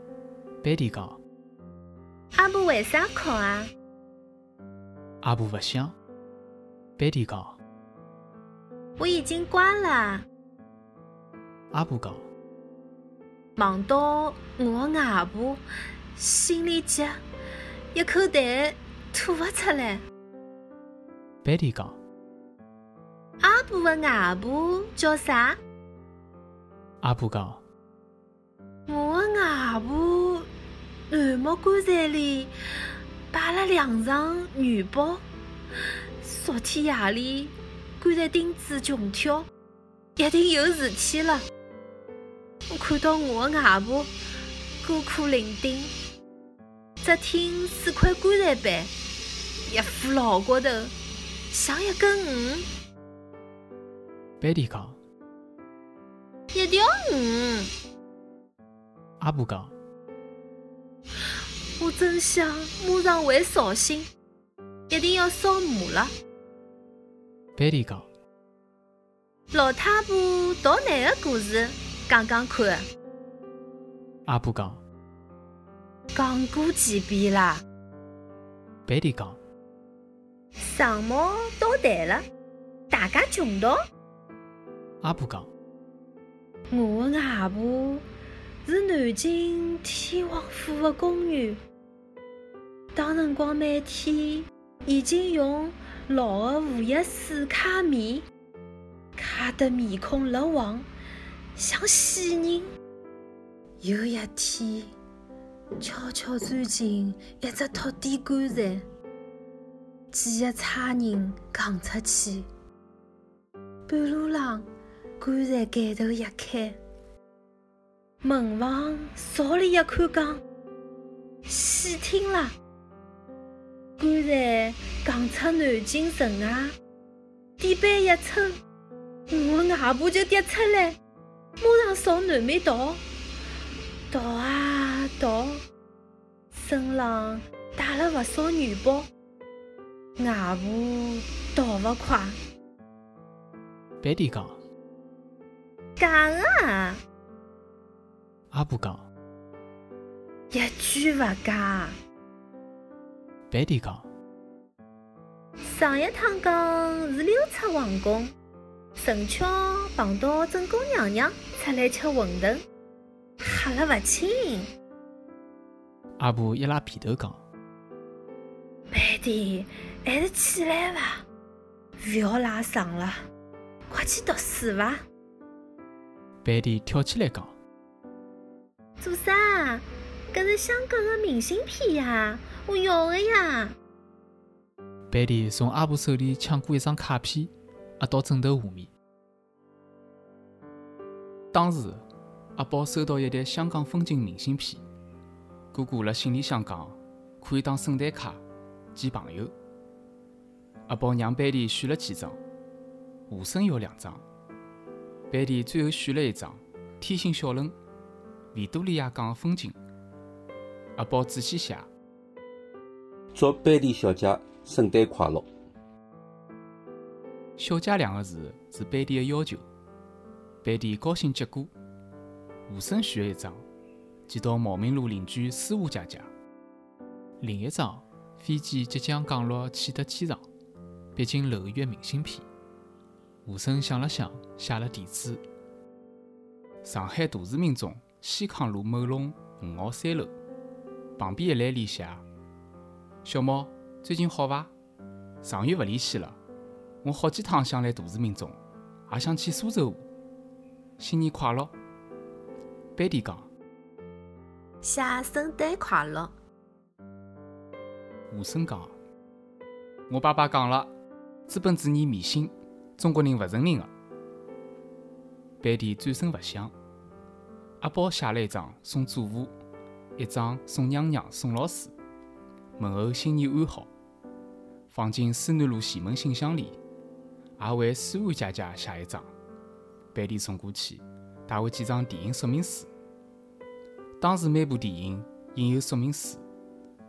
贝蒂讲：“阿婆为啥哭啊？”阿婆勿想。贝蒂讲：“我已经乖了。”阿婆讲：“望到我外婆，心里急，一口痰吐勿出来。”贝蒂讲：“阿婆的外婆叫啥？”阿婆讲：“我的外婆楠木棺材里摆了两床元宝。昨天夜里棺材钉子穷跳，一定有事体了。我看到我的外婆孤苦伶仃，只听四块棺材板，一副老骨头，像一根鱼。贝蒂讲。一条鱼。阿布讲：“我真想马上回绍兴，一定要扫墓了。”贝蒂讲：“老太婆逃难的故事讲讲看。”阿布讲：“讲过几遍啦。”贝蒂讲：“上毛到台了，大家穷逃。”阿婆讲。我的外婆是南京天王府的宫女，当辰光每天已经用老的胡叶水揩面，揩得面孔蜡黄，像死人。有一天，悄悄钻进一只拖地棺材，几个差人扛出去，半路上。棺材盖头一开，门房扫了一看，讲细听了。棺材扛出南京城外，底板一抽，我外婆就跌出来，马上朝南面逃，逃啊逃，身浪带了不少元宝，外婆逃勿快。别提讲。假的，阿婆讲，一句勿假。白地讲，上一趟讲是溜出皇宫，正巧碰到正宫娘娘出来吃馄饨，吓了勿轻。阿婆一拉皮头讲，贝蒂还是起来伐，勿要拉床了，快去读书伐。贝蒂跳起来讲：“做啥？搿是香港的明信片呀，我要的呀！”贝蒂从阿婆手里抢过一张卡片，压到枕头下面。当时阿宝收到一叠香港风景明信片，哥哥辣信里向讲可以当圣诞卡寄朋友。阿宝让贝蒂选了几张，吴声要两张。贝蒂最后选了一张《天星小轮》，维多利亚港的风景。阿宝仔细写：“祝贝蒂小姐圣诞快乐。”“小姐”两个字是贝蒂的要求。贝蒂高兴接过。吴声选了一张，寄到茂名路邻居施华姐姐。另一张飞机即将降落启德机场，毕竟楼月明信片。吴声想了想，写了地址：上海大市民中西康路某弄五号三楼。旁边一栏里写：“小猫，最近好伐？上月勿联系了。我好几趟想来大市民中，也想去苏州河。新年快乐。”班迪讲：“写圣诞快乐。”吴声讲：“我爸爸讲了，资本主义迷信。”中国人勿承认的。班迪转身勿想。阿宝写了一张送祖父，一张送娘娘、送老师，问候新年安好，放进思南路前门信箱里，也为思安姐姐写一张。班里送过去，带回几张电影说明书。当时每部电影印有说明书，